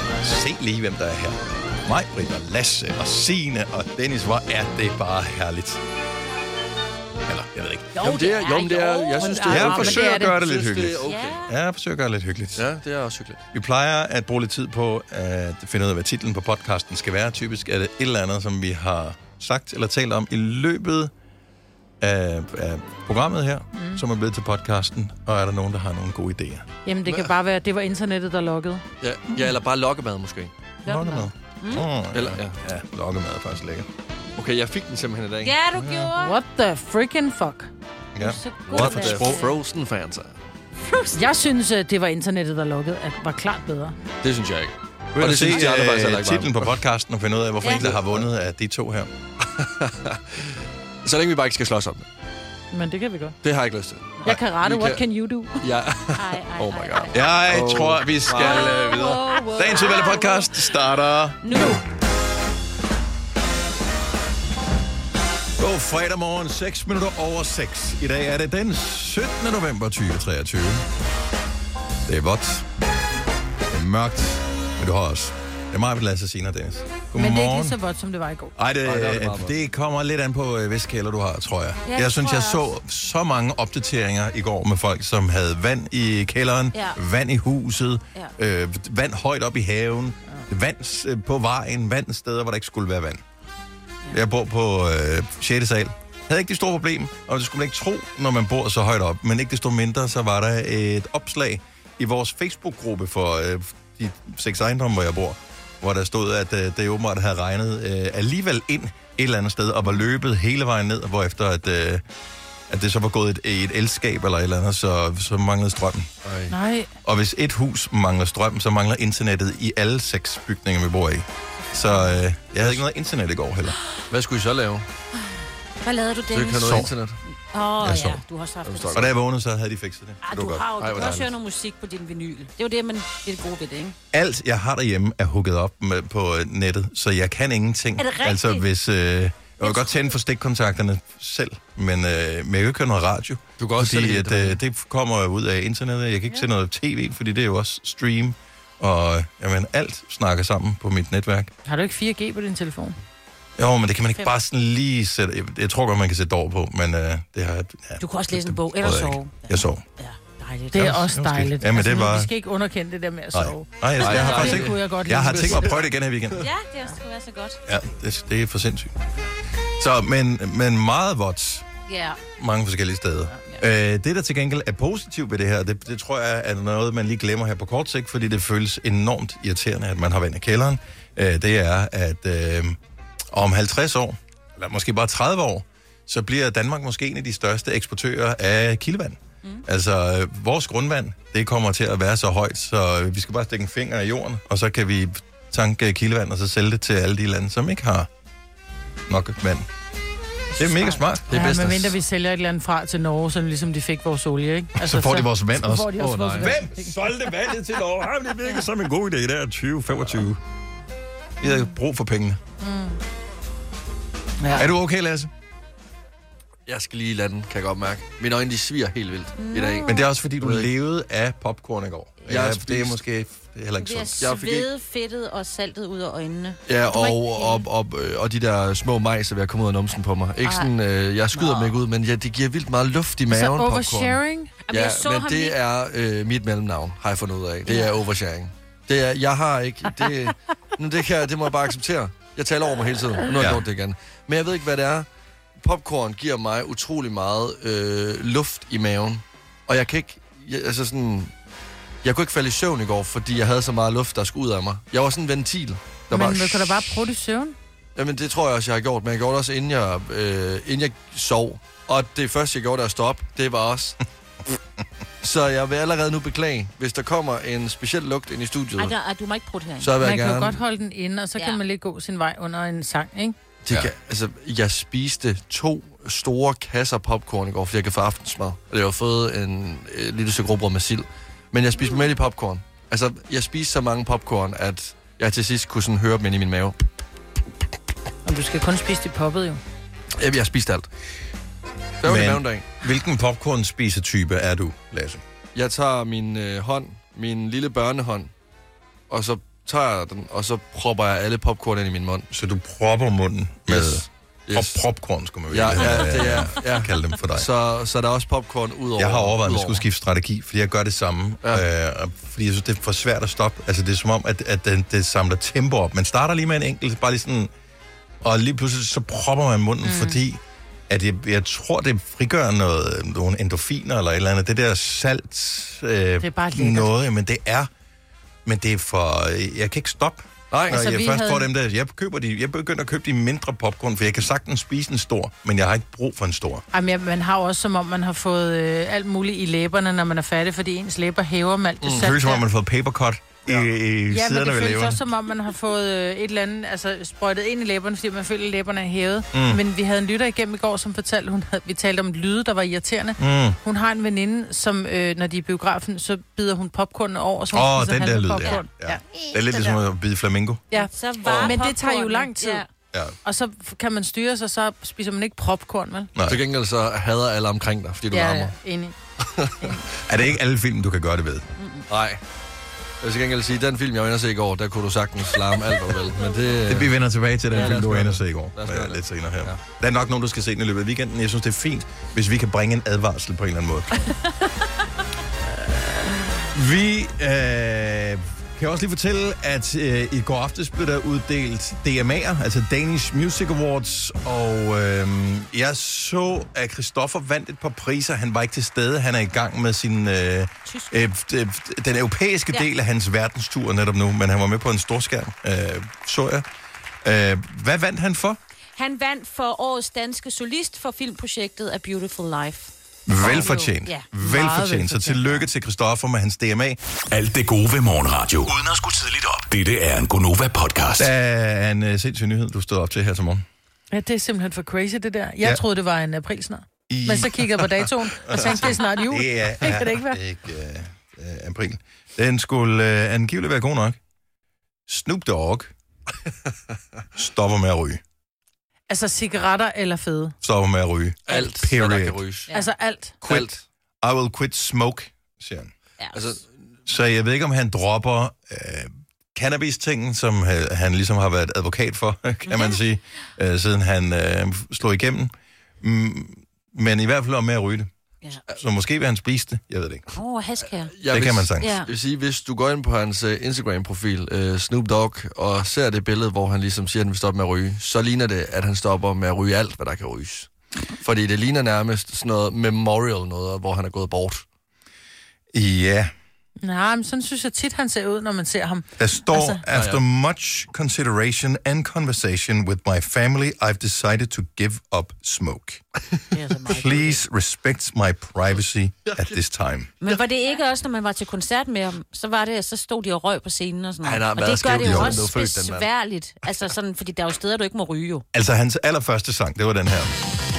Se lige, hvem der er her. Mig, Britt og Lasse og Signe og Dennis. Hvor er det bare herligt. Eller, jeg ved ikke. Jo, Jamen, det er, jo, men det er, jeg synes, det Ja, er jeg forsøger at gøre det lidt Jeg synes, hyggeligt. det er okay. Ja, jeg forsøger at gøre det lidt hyggeligt. Ja, det er også hyggeligt. Vi plejer at bruge lidt tid på at finde ud af, hvad titlen på podcasten skal være. Typisk er det et eller andet, som vi har sagt eller talt om i løbet af, af programmet her, mm. som er blevet til podcasten. Og er der nogen, der har nogle gode idéer? Jamen, det kan bare være, at det var internettet, der lukkede. Ja, ja eller bare Ah, lokkemad måske. Lokkemad. Mm. Oh, Eller, eller, ja. ja, lokkemad er faktisk lækker. Okay, jeg fik den simpelthen i dag. Ja, du gjorde. What the freaking fuck? Ja. Så god What for dag. et sprog? The Frozen Fanta. Jeg synes, at det var internettet, der lukkede, at var klart bedre. Det synes jeg ikke. Vil du det se synes de andre faktisk heller øh, ikke var. titlen på podcasten og finde ud af, hvorfor Ja. ja. en, der har vundet af de to her? Så længe vi bare ikke skal slås om det. Men det kan vi godt. Det har jeg ikke lyst til. Jeg kan rette, vi what kan- can you do? Ja. Ej, ej, Oh my god. Jeg Oh. oh. tror, vi skal øh, videre. Wow, wow. Dagens udvalgte podcast starter Nu. God fredag morgen, 6 minutter over 6. I dag er det den 17. november 2023. Det er vådt. Det er mørkt. Men du har også. Det er mig, vi lader sig senere, Dennis. Men det er ikke Godmorgen. lige så vådt, som det var i går. Ej, det, Ej, der er det Ej, det, meget vådt. det kommer lidt an på, øh, hvis kælder du har, tror jeg. Ja, Ja, det jeg synes, tror jeg, jeg så så mange opdateringer i går med folk, som havde vand i kælderen, Ja. vand i huset, øh, vand højt op i haven, vand s- øh, på vejen, vand steder, hvor der ikke skulle være vand. Jeg bor på øh, 6. sal. Havde ikke det store problem, og det skulle man ikke tro, når man bor så højt op. Men ikke desto mindre, så var der et opslag i vores Facebook-gruppe for øh, de seks ejendomme, hvor jeg bor, hvor der stod, at øh, det åbenbart havde regnet øh, alligevel ind et eller andet sted, og var løbet hele vejen ned, hvorefter at, øh, at det så var gået et, et elskab eller et eller andet, så, så manglede strømmen. Nej, Og hvis et hus mangler strøm, så mangler internettet i alle seks bygninger, vi bor i. Så øh, jeg havde ikke noget internet i går heller. Hvad skulle I så lave? Hvad lavede du, Det kan Dennis? noget Sov. internet. Åh, Jeg ja, sov. du har også haft det. Og da jeg vågnede, så havde de fikset det. Ah, det var du godt. har jo, Ej, du hvor kan også dejligt. høre noget musik på din vinyl. Det er jo det, man det er det gode ved det, ikke? Alt, jeg har derhjemme, er hugget op med, på øh, nettet, så jeg kan ingenting. Er det rigtigt? altså, hvis... Øh, jeg vil godt tænde for stikkontakterne selv, men, øh, men jeg kan ikke høre noget radio. Du kan også fordi selv at, hente øh, det kommer jo ud af internettet. Jeg kan ikke ja. se noget tv, fordi det er jo også stream. Og øh, jamen, alt snakker sammen på mit netværk. har du ikke 4G på din telefon? Jo, men det kan man ikke Fem. bare sådan lige sætte... Jeg, jeg tror godt, man kan sætte over på, men øh, det har jeg... Ja, Du kan også læse en det bog, eller prøvede jeg sove. ikke. Jeg sov. Ja, dejligt. Det er Jamen, også det var skidt. dejligt. Altså, Jamen, det nu- var- Vi skal ikke underkende det der med at Nej, sove. Altså, Nej jeg, jeg, har nej, faktisk det Det ikke... kunne jeg godt lide. Jeg har tænkt mig at prøve det igen her weekend. Ja, det skulle være så godt. Ja, det, det er for sindssygt. Så, men, men meget vådt Ja. mange forskellige steder. Øh, det, der til gengæld er positivt ved det her, det, det tror jeg er noget, man lige glemmer her på kort sigt, fordi det føles enormt irriterende, at man har vand i kælderen. Øh, det er, at øh, om 50 år, eller måske bare 30 år, så bliver Danmark måske en af de største eksportører af kildevand. Mm. Altså, øh, vores grundvand, det kommer til at være så højt, så vi skal bare stikke en finger i jorden, og så kan vi tanke kildevand og så sælge det til alle de lande, som ikke har nok vand. Det er mega smart. Det er Ja, bedst. men mindre vi sælger et eller andet fra til Norge, sådan ligesom de fik vores olie, ikke? Altså, får de vores vand så også. Får de også Åh, vores nej. vand. Hvem solgte vandet til Norge? Jamen, det virker som en god idé, der 2025. Vi havde brug for pengene. Mm. Ja. Er du okay, Lasse? Jeg skal lige lande, kan jeg godt mærke. Mine øjne, de sviger helt vildt i dag. Men det er også, fordi du Jeg ved ikke. levede af popcorn i går. Jeg har Ja, det er spist- måske det er heller ikke Det er sundt. Jeg fik ikke- svedet, fedtet og saltet ud af øjnene. Ja, var ikke og, og, og, øh, og de der små majser ved at komme ud af numsen på mig. Ikke Ej. sådan, øh, jeg skyder dem ikke ud, men ja, det giver vildt meget luft i maven. Så popcorn. oversharing? Jamen, Ja, jeg så men ham lige- det er øh, mit mellemnavn, har jeg fundet ud af. Det er oversharing. Det er, jeg har ikke, det, nu, det, kan, jeg- det må jeg bare acceptere. Jeg taler over mig hele tiden, og nu har jeg Ja. gjort det igen. Men jeg ved ikke, hvad det er. Popcorn giver mig utrolig meget øh, luft i maven, og jeg kan ikke, jeg, altså sådan, jeg kunne ikke falde i søvn i går, fordi jeg havde så meget luft, der skulle ud af mig. Jeg var sådan en ventil. Der Men bare, man kan da bare prøve det i søvn? Jamen, det tror jeg også, jeg har gjort, men jeg gjorde det også, inden jeg, øh, inden jeg sov. Og det første, jeg gjorde, da jeg stod op, det var også... så jeg vil allerede nu beklage, hvis der kommer en speciel lugt ind i studiet, Ej, der, ej, du må ikke prutte herinde. så vil jeg Man kan jo gerne... godt holde den inde, og så Ja. kan man lige gå sin vej under en sang, ikke? Det kan, altså, jeg spiste to store kasser popcorn i går, fordi jeg kan få aftensmad. Og jeg har fået en øh, lille stykke råbrød med sild. Men jeg spiste med i popcorn. Altså, jeg spiste så mange popcorn, at jeg til sidst kunne sådan høre dem ind i min mave. Og du skal kun spise det poppet, jo. Jeg, jeg spiste alt. Det var min Men- mavendag. Hvilken popcorn spisetype er du, Lasse? Jeg tager min øh, hånd min lille børnehånd, og så tager jeg den, og så propper jeg alle popcorn ind i min mund. Så du propper munden med yes. Yes. popcorn, skulle man Ja, virkelig, ja, øh, det er, ja. kalde dem for dig. Så, så der er også popcorn ud over. Jeg har overvejet, at vi udover. skulle skifte strategi, fordi jeg gør det samme. Ja. Ja. Øh, og fordi jeg synes, det er for svært at stoppe. Altså, det er som om, at, at den, det samler tempo op. Man starter lige med en enkelt, bare lige sådan... Og lige pludselig, så propper man munden, mm. fordi at jeg, jeg tror, det frigør noget, nogle endorfiner eller et eller andet. Det der salt øh, det er bare lækkert. noget, men det er... Men det er for... Jeg kan ikke stoppe. Nej, Når altså, altså, jeg vi først havde... havde- får dem der, jeg, køber de, jeg begynder at købe de mindre popcorn, for jeg kan sagtens spise en stor, men jeg har ikke brug for en stor. Jamen, ja, man har jo også, som om man har fået øh, alt muligt i læberne, når man er færdig, fordi ens læber hæver med alt det mm. Det føles som om, man har fået papercut i, i Ja, men siderne ved det føles leveren. også, som om man har fået øh, et eller andet, altså sprøjtet ind i læberne, fordi man føler, at læberne er hævet. Mm. Men vi havde en lytter igennem i går, som fortalte, hun havde, vi talte om lyde, der var irriterende. Mm. Hun har en veninde, som øh, når de er i biografen, så bider hun popcornen over, så hun Åh, spiser den der halve lyd, ja. popcorn. ja. Det er lidt ligesom at bide flamingo. ja. Så var Men det tager jo popcornen- lang tid. Ja. Ja, Og så f- kan man styre sig, så spiser man ikke popcorn, vel? nej. Til gengæld så hader alle omkring dig, fordi du ja, larmer. ja, enig. Er det ikke alle film, du kan gøre det ved? Nej. Jeg vil til gengæld sige, den film, jeg var inde og se i går, der kunne du sagtens larme alt, hvad du vil. Men det, øh, Det, vi vender tilbage til den Ja, ja, lad film, os du var gøre inde og det. se i går. Lad os øh, gøre det. Lidt senere her. Ja. Der er nok nogen, du skal se den i løbet af weekenden. Jeg synes, det er fint, hvis vi kan bringe en advarsel på en eller anden måde. vi øh, kan også lige fortælle, at øh, i går aftes blev der uddelt DMA'er, altså Danish Music Awards, og øh, jeg så, at Christoffer vandt et par priser. Han var ikke til stede. Han er i gang med sin... Øh, Tysk. Øh, d- d- den europæiske Ja. del af hans verdenstur netop nu, men han var med på en storskærm, øh, så jeg. Øh, hvad vandt han for? Han vandt for årets danske solist for filmprojektet A Beautiful Life. Velfortjent. Ja, Velfortjent. Så tillykke til Christoffer med hans DMA. Alt det gode ved morgenradio. Uden at skulle tidligt op. Dette er en Gonova-podcast. Der er en øh, sindssyg nyhed, du stod op til her til morgen. Ja, det er simpelthen for crazy, det der. Jeg Ja. ja. troede, det var en april snart. I- Men så kiggede jeg på datoen, og tænkte, det er snart jul. Det er, det kan det ikke være. Ikke, øh, øh, april. Den skulle øh, angiveligt være god nok. Snoop Dogg stopper med at ryge. Altså cigaretter eller fede. Stopper med at ryge. alt, Period. hvad der kan ryges. Ja. Altså alt. Quit. I will quit smoke, siger han. Ja. Altså, Så jeg ved ikke, om han dropper øh, cannabis-tingen, som øh, han ligesom har været advokat for, kan Mhm. man sige, øh, siden han øh, slog igennem. Mm, men i hvert fald om med at ryge det. Ja. Så måske vil han spise det, jeg ved det ikke. Åh, oh, hask her. jeg det vil kan man s- sagtens. Ja. Jeg vil sige, hvis du går ind på hans øh, Instagram-profil, øh, Snoop Dogg, og ser det billede, hvor han ligesom siger, at han vil stoppe med at ryge, så ligner det, at han stopper med at ryge alt, hvad der kan ryges. Fordi det ligner nærmest sådan noget memorial noget, hvor han er gået bort. Ja, Nej, men sådan synes jeg tit, han ser ud, når man ser ham. der står, altså, Altså- after ja, ja. much consideration and conversation with my family, I've decided to give up smoke. Det er så meget. Please respect my privacy at this time. Men var det ikke også, når man var til koncert med ham, så var det, så stod de og røg på scenen og sådan Han noget. har og været det gør skæv i det jo hovedet, også du er født, den mand. besværligt. Altså sådan, fordi der er jo steder, du ikke må ryge jo. Altså, hans allerførste sang, det var den her.